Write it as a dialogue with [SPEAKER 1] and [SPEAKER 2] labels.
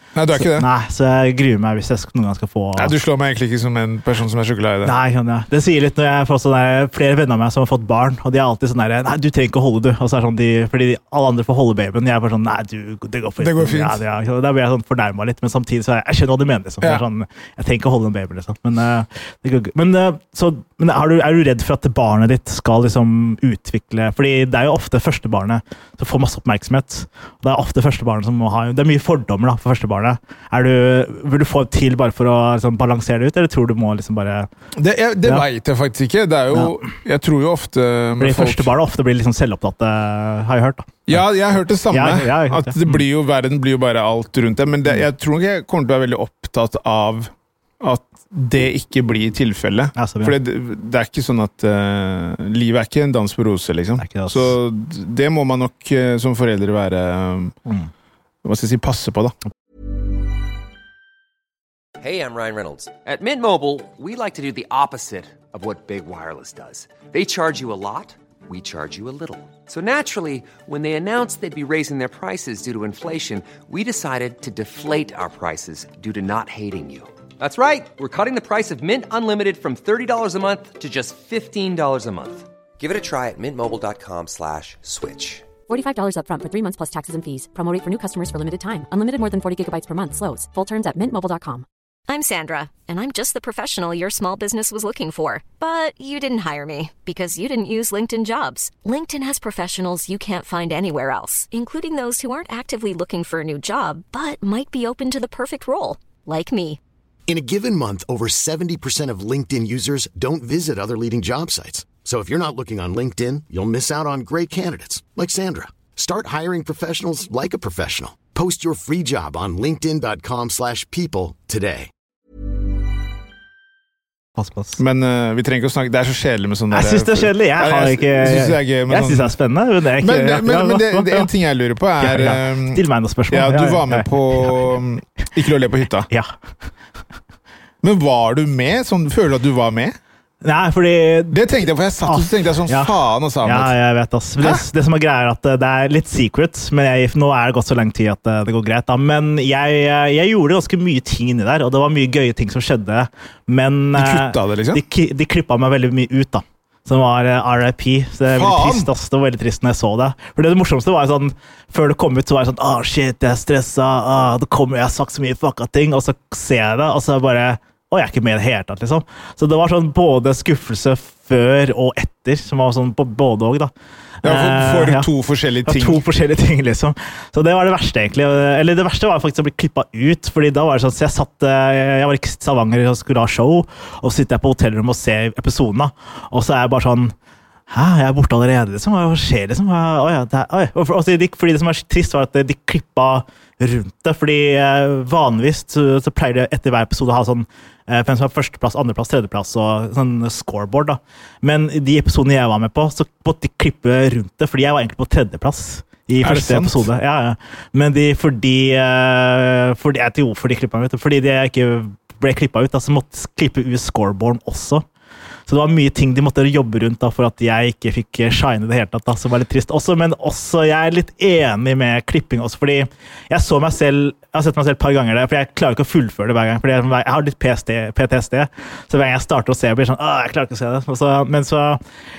[SPEAKER 1] Nei, du er ikke
[SPEAKER 2] Så,
[SPEAKER 1] det.
[SPEAKER 2] nei, så jeg gruer meg hvis jeg sk- noen gang skal få
[SPEAKER 1] Nei, du slår meg egentlig ikke som en person som er så glad i det.
[SPEAKER 2] Nei, skjønner jeg. Det sier litt når jeg får sånn der, flere venner av meg som har fått barn, og de er alltid sånn der Nei, du trenger ikke å holde, du. Og så er det sånn de, fordi de, alle andre får holde babyen. Jeg er bare sånn Nei, du, det går fint.
[SPEAKER 1] Det går fint.
[SPEAKER 2] Ja, det, ja. Så Da blir jeg sånn fornærma litt, men samtidig så er jeg, jeg skjønner hva du mener. Liksom. Det
[SPEAKER 1] Ja.
[SPEAKER 2] er sånn, jeg trenger ikke å holde en baby, liksom. Men, eh, det går, men, eh, så, men er, du, er du redd for at barnet ditt skal liksom utvikle Fordi det er jo ofte førstebarnet som får masse oppmerksomhet. Og det er ofte førstebarnet som må ha Det er mye fordommer da, for førstebarnet. Er du, vil du få et til bare for å liksom, balansere det ut, eller tror du må liksom bare
[SPEAKER 1] Det, jeg- det
[SPEAKER 2] Ja.
[SPEAKER 1] veit jeg faktisk ikke. Det er jo, jeg tror jo ofte med
[SPEAKER 2] Fordi
[SPEAKER 1] folk-
[SPEAKER 2] første barna ofte blir liksom selvopptatte, har jeg hørt. da.
[SPEAKER 1] Ja, jeg har hørt det samme.
[SPEAKER 2] Ja, ja, Mm. ikke sant,
[SPEAKER 1] at
[SPEAKER 2] ja.
[SPEAKER 1] det blir jo, verden blir jo bare alt rundt deg. Men det, jeg tror nok jeg kommer til å være veldig opptatt av at det ikke blir tilfellet.
[SPEAKER 2] Ja, så bra.
[SPEAKER 1] For det, det er ikke sånn at eh, Livet er ikke en dans på roser, liksom.
[SPEAKER 2] Det er ikke det, ass.
[SPEAKER 1] Så d- det må man nok eh, som foreldre være eh,
[SPEAKER 2] Mm.
[SPEAKER 1] Hva skal jeg si passe på, da.
[SPEAKER 3] Hey, I'm Ryan Reynolds. At Mint Mobile, we like to do the opposite of what Big Wireless does. They charge you a lot, we charge you a little. So naturally, when they announced they'd be raising their prices due to inflation, we decided to deflate our prices due to not hating you. That's right. We're cutting the price of Mint Unlimited from $30 a month to just $15 a month. Give it a try at mintmobile.com slash switch.
[SPEAKER 4] $45 upfront for three months plus taxes and fees. Promo rate for new customers for limited time. Unlimited more than 40 gigabytes per month. Slows. Full terms at mintmobile.com.
[SPEAKER 5] I'm Sandra, and I'm just the professional your small business was looking for. But you didn't hire me because you didn't use LinkedIn jobs. LinkedIn has professionals you can't find anywhere else, including those who aren't actively looking for a new job but might be open to the perfect role, like me.
[SPEAKER 6] In a given month, over 70% of LinkedIn users don't visit other leading job sites. So if you're not looking on LinkedIn, you'll miss out on great candidates like Sandra. Start hiring professionals like a professional. Post your free job on linkedin.com/people slash people today.
[SPEAKER 2] Pass på oss.
[SPEAKER 1] Men eh, vi trenger ikke å snakke Det er så kjedelig med sånne
[SPEAKER 2] Jeg syns det er kjedelig.
[SPEAKER 1] Ja,
[SPEAKER 2] Jeg har ikke
[SPEAKER 1] Jeg syns det er gøy med
[SPEAKER 2] Jeg syns det
[SPEAKER 1] sånn
[SPEAKER 2] er spennende. Men det er ikke
[SPEAKER 1] Men, men,
[SPEAKER 2] Ja,
[SPEAKER 1] men det,
[SPEAKER 2] ja,
[SPEAKER 1] det,
[SPEAKER 2] ja.
[SPEAKER 1] en ting jeg lurer på, er
[SPEAKER 2] Ja, ja.
[SPEAKER 1] eh,
[SPEAKER 2] Still meg noen spørsmål.
[SPEAKER 1] Ja, du
[SPEAKER 2] Ja,
[SPEAKER 1] var
[SPEAKER 2] ja,
[SPEAKER 1] med på um, Ikke lov å le på hytta.
[SPEAKER 2] Ja.
[SPEAKER 1] Men var du med? Sånn, føler du at du var med?
[SPEAKER 2] Nei, fordi
[SPEAKER 1] Det tenkte jeg, for jeg satt og så tenkte jeg sånn
[SPEAKER 2] Ah, Ja.
[SPEAKER 1] faen og sa
[SPEAKER 2] Ja,
[SPEAKER 1] ja,
[SPEAKER 2] jeg vet ass. Men Det, det som er greia er at eh, det er litt secret, men jeg, nå er det gått så lang tid at eh, det går greit. Da. Men jeg, eh, jeg gjorde ganske mye ting inni der, og det var mye gøye ting som skjedde. Men
[SPEAKER 1] De
[SPEAKER 2] eh,
[SPEAKER 1] kutta det, liksom?
[SPEAKER 2] de, ki- de klippa meg veldig mye ut, da. Som var eh, RIP. Så det er veldig
[SPEAKER 1] Faen!
[SPEAKER 2] trist, ass. Det var veldig trist når jeg så det. For det, det morsomste var jo sånn Før det kom ut, så var jeg sånn ah, shit, jeg er stressa. ah, det kommer, jeg har sagt så mye fucka ting. Og så ser jeg det, og så bare Å, jeg er ikke med i det hele tatt, liksom. Så det var sånn både skuffelse før og etter, som var sånn på både og, da.
[SPEAKER 1] ja, for,
[SPEAKER 2] Eh,
[SPEAKER 1] for
[SPEAKER 2] ja.
[SPEAKER 1] to forskjellige
[SPEAKER 2] Ja,
[SPEAKER 1] ting.
[SPEAKER 2] to forskjellige ting, liksom. Så det var det verste, egentlig. Eller det verste var faktisk å bli klippa ut. fordi da var det sånn, så Jeg satt, eh, jeg var i Stavanger og skulle ha show, og så sitter jeg på hotellrommet og ser episoden. da. Og så er jeg bare sånn Hæ, jeg er borte allerede, liksom? Hva skjer, liksom? Hva, oi, ja, det, er- oi. Og for- og så Altså, de, fordi det som er så trist, var at de klippa rundt det. fordi eh, vanligvis så, så pleier de etter hver episode å ha sånn eh, hvem som er førsteplass, andreplass, tredjeplass og sånn scoreboard. da. Men i de episodene jeg var med på, så måtte de klippe rundt det, fordi jeg var egentlig på tredjeplass. I
[SPEAKER 1] Er det
[SPEAKER 2] første
[SPEAKER 1] sant?
[SPEAKER 2] episode. Ja, ja. Men de, fordi, eh, fordi Jeg vet ikke hvorfor de klippa meg ut. Fordi de ikke ble klippa ut, da, så måtte de klippe ut scoreboarden også. Så det var mye ting de måtte jobbe rundt da, for at jeg ikke fikk eh, shine i det hele tatt. da, som var litt trist også, Men også, jeg er litt enig med klipping også, fordi jeg så meg selv, jeg har sett meg selv et par ganger der, for jeg klarer ikke å fullføre det hver gang. fordi Jeg, jeg har litt PST, PTSD, så hver gang jeg starter å se, jeg blir sånn Åh, jeg klarer ikke å se det. Og så, men så